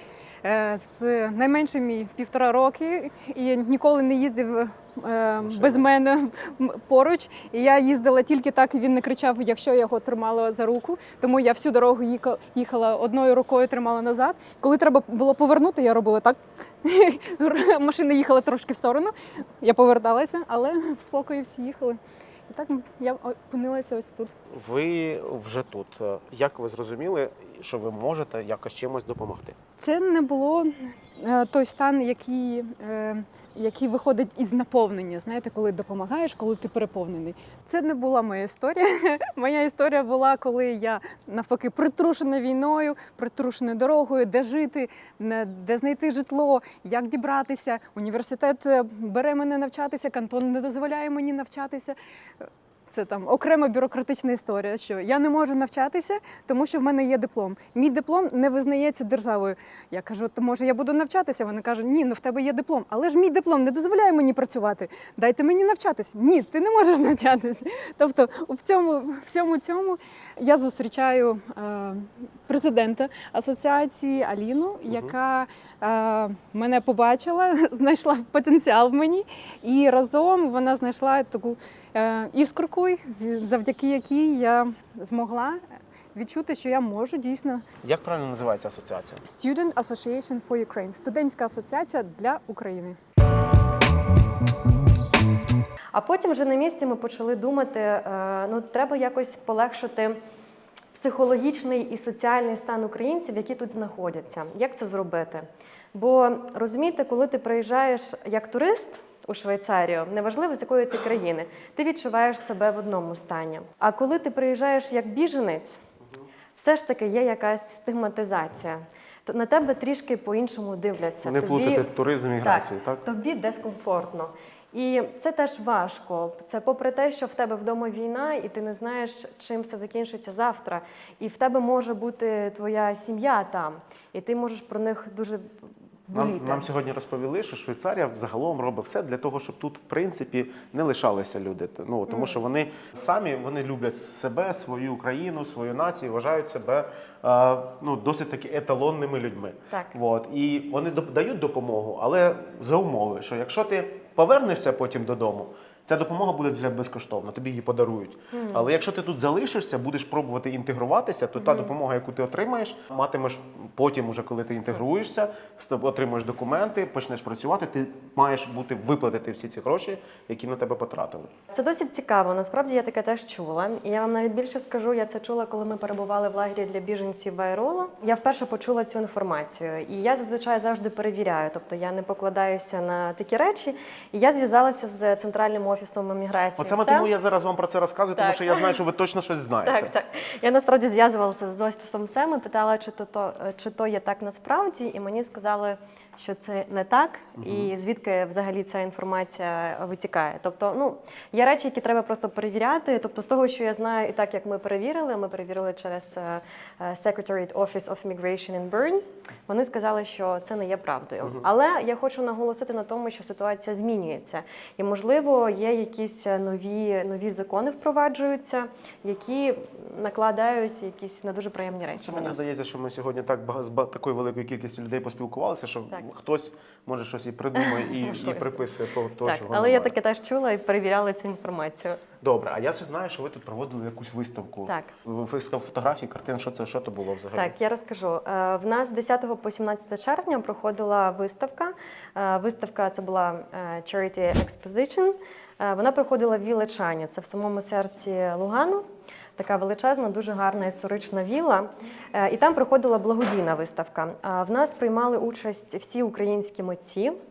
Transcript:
Е, З найменшим мій півтора роки і ніколи не їздив е, без мене поруч. І я їздила тільки так, і він не кричав, якщо я його тримала за руку. Тому я всю дорогу їхала одною рукою, тримала назад. Коли треба було повернути, я робила так. Машина їхала трошки в сторону. Я поверталася, але в спокої всі їхали. І так я опинилася ось тут. Ви вже тут. Як ви зрозуміли, що ви можете якось чимось допомогти? Це не було е, той стан, який, е, який виходить із наповнення. Знаєте, коли допомагаєш, коли ти переповнений. Це не була моя історія. Моя історія була, коли я навпаки притрушена війною, притрушена дорогою, де жити, де знайти житло, як дібратися. Університет е, бере мене навчатися, кантон не дозволяє мені навчатися. Це там окрема бюрократична історія, що я не можу навчатися, тому що в мене є диплом. Мій диплом не визнається державою. Я кажу, то може я буду навчатися. Вони кажуть, ні, ну в тебе є диплом. Але ж мій диплом не дозволяє мені працювати. Дайте мені навчатись. Ні, ти не можеш навчатись. Тобто, в цьому всьому цьому я зустрічаю е, президента асоціації Аліну, яка е, мене побачила, знайшла потенціал в мені, і разом вона знайшла таку Е, іскоркою, завдяки якій я змогла. Відчути, що я можу дійсно. Як правильно називається асоціація? Student Association for Ukraine. студентська асоціація для України. А потім вже на місці ми почали думати: е, ну треба якось полегшити психологічний і соціальний стан українців, які тут знаходяться. Як це зробити? Бо розумієте, коли ти приїжджаєш як турист у Швейцарію, неважливо з якої ти країни, ти відчуваєш себе в одному стані. А коли ти приїжджаєш як біженець, все ж таки є якась стигматизація. То на тебе трішки по-іншому дивляться. Не Тобі- плутати туризм і міграцію, так? тобі дискомфортно. І це теж важко. Це попри те, що в тебе вдома війна, і ти не знаєш, чим все закінчиться завтра. І в тебе може бути твоя сім'я там, і ти можеш про них дуже. Нам, нам сьогодні розповіли, що Швейцарія взагалом робить все для того, щоб тут, в принципі, не лишалися люди. Ну тому що вони самі вони люблять себе, свою країну, свою націю, вважають себе е, ну досить таки еталонними людьми. Так. От і вони дають допомогу, але за умови, що якщо ти повернешся потім додому. Ця допомога буде для тебе безкоштовна, тобі її подарують. Але якщо ти тут залишишся, будеш пробувати інтегруватися, то та допомога, яку ти отримаєш, матимеш потім, уже коли ти інтегруєшся, отримуєш документи, почнеш працювати. Ти маєш бути виплатити всі ці гроші, які на тебе потратили. Це досить цікаво. Насправді я таке теж чула. І я вам навіть більше скажу, я це чула, коли ми перебували в лагері для біженців в Айроло. Я вперше почула цю інформацію. І я зазвичай завжди перевіряю. Тобто я не покладаюся на такі речі. І я зв'язалася з центральним офісом імміграції. От саме тому я зараз вам про це розказую, тому що я знаю, що ви точно щось знаєте. Так, так. Я насправді зв'язувалася з офісом СЕМ і питала, чи то, то, чи то є так насправді, і мені сказали, що це не так, і звідки взагалі ця інформація витікає. Тобто, ну є речі, які треба просто перевіряти. Тобто, з того, що я знаю, і так як ми перевірили, ми перевірили через е, е, Secretariat Office of Immigration in Bern, Вони сказали, що це не є правдою. Але я хочу наголосити на тому, що ситуація змінюється, і можливо є якісь нові нові закони впроваджуються, які накладають якісь не дуже приємні речі. Це на мені нас. здається, що ми сьогодні так з такою великою кількістю людей поспілкувалися, що Так. Хтось може щось і придумає, і, і приписує того, того Так, чого але я таке теж чула і перевіряла цю інформацію. Добре, а я ще знаю, що ви тут проводили якусь виставку. Так. Виставка фотографій, картин, що це що то було взагалі? Так, я розкажу. Е, В нас з 10 по 17 червня проходила виставка. Е, Виставка це була е, Charity Exposition. Вона проходила в Вілечані, це в самому серці Лугану. Така величезна, дуже гарна історична віла. Е, І там проходила благодійна виставка. В нас приймали участь всі українські митці.